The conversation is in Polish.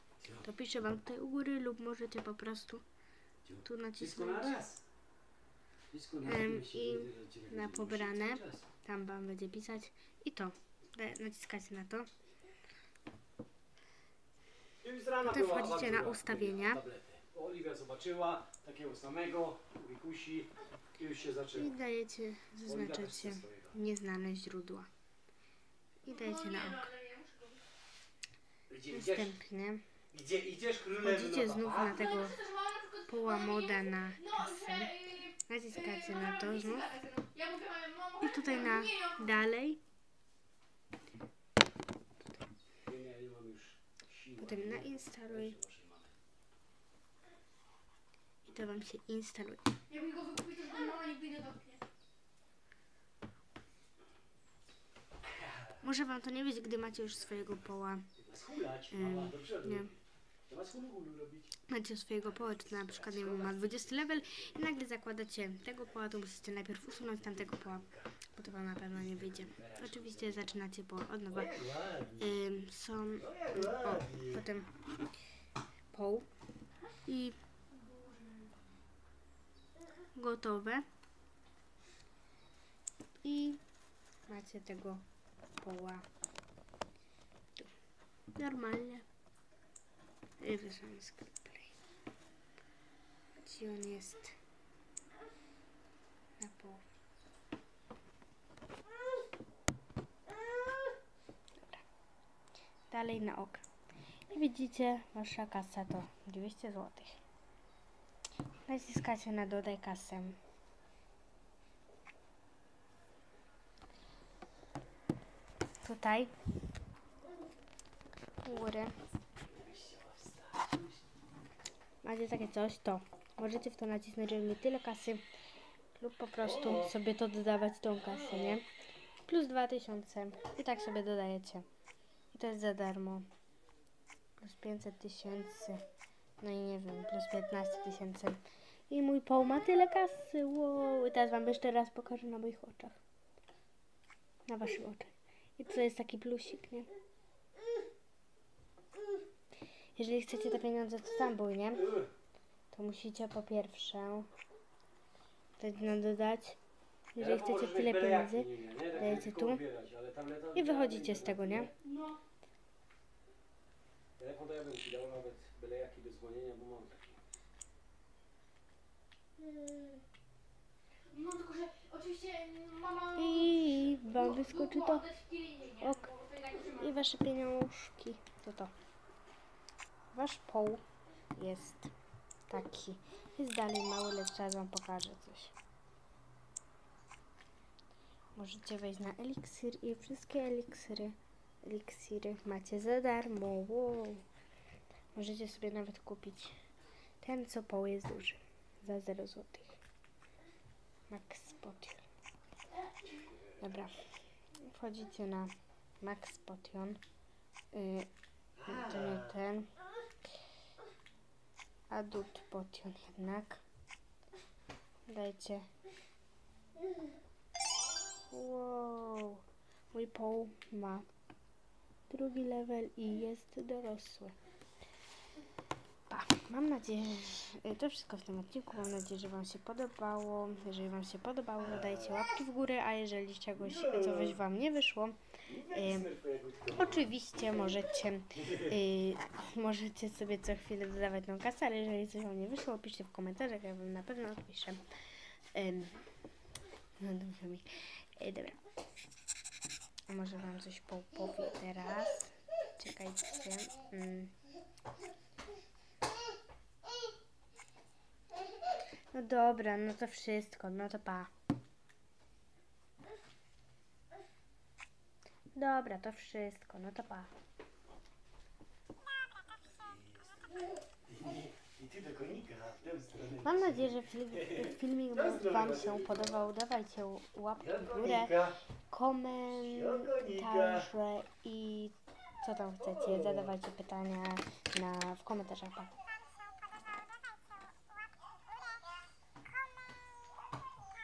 to piszę wam tutaj u góry lub możecie po prostu tu nacisnąć. raz. i na pobrane. Tam wam będzie pisać i to. Naciskacie na to. Potem wchodzicie na ustawienia. Oliwia zobaczyła takiego samego, wikusi i już się zaczęło. I dajecie, swojego. nieznane źródła. I dajecie na ok. Następnie Gdzie idziesz królewno? wchodzicie znów na tego Poła moda na kasę. Naciskacie na to znów. I tutaj na dalej, potem na instaluj i to wam się instaluje. Jak mi go to mama nigdy nie dotknie. Może wam to nie być, gdy macie już swojego poła. Zamiast hulać, Ym, mama, do przodu. nie. Macie swojego to na przykład nie ma 20 level i nagle zakładacie tego poła, musicie najpierw usunąć tamtego poła, bo to wam na pewno nie wyjdzie. Oczywiście zaczynacie poła od nowa. Ym, są o, potem poł i gotowe i macie tego poła normalnie z play. Gdzie on jest? Na poł dalej na ok. I widzicie, wasza kasa to 200 zł. Naciskacie na dodaj kasę. Tutaj. U góry macie takie coś, to możecie w to nacisnąć, żeby mieć tyle kasy lub po prostu sobie to dodawać tą kasę, nie? Plus 2000 i tak sobie dodajecie. I to jest za darmo plus 500 tysięcy, no i nie wiem, plus 15 tysięcy. I mój poł ma tyle kasy, wow. I teraz wam jeszcze raz pokażę na moich oczach. Na waszych oczach. I to jest taki plusik, nie? Jeżeli chcecie te pieniądze, co tam były, nie? To musicie po pierwsze dać na dodać. Jeżeli chcecie tyle pieniędzy, dajecie tu i wychodzicie z tego, nie? No. Telefon to ja bym ci dał nawet byle jaki do dzwonienia, bo mam taki. No tylko, że oczywiście mama... I wam wyskoczy to. Ok. To. I wasze pieniążki. To to. Wasz poł jest taki. Jest dalej mały, lecz teraz wam pokażę coś. Możecie wejść na eliksir i wszystkie eliksiry, eliksiry macie za darmo. Wow. Możecie sobie nawet kupić ten, co poł jest duży. Za 0 zł. Max Potion. Dobra. Wchodzicie na Max Potion. Yy, nie ten. Adult Potion jednak. Dajcie. Wow. Mój poł ma drugi level i jest dorosły. Pa. Mam nadzieję, że to wszystko w tym odcinku. Mam nadzieję, że Wam się podobało. Jeżeli Wam się podobało, dajcie łapki w górę, a jeżeli czegoś, coś Wam nie wyszło, Ym, oczywiście możecie, y, możecie sobie co chwilę dodawać tą kasę, ale jeżeli coś Wam nie wyszło, piszcie w komentarzach, ja Wam na pewno odpiszę. Ym, no dobrze mi. Y, dobra. Może Wam coś po, powie teraz. Czekajcie. Ym. No dobra, no to wszystko, no to pa. Dobra, to wszystko, no to pa. I ty do konika, w tę stronę. Mam nadzieję, że film, filmik Wam się podobał. Dawajcie łapki Do w górę, komentarze i co tam chcecie. Zadawajcie pytania na, w komentarzach. Pa.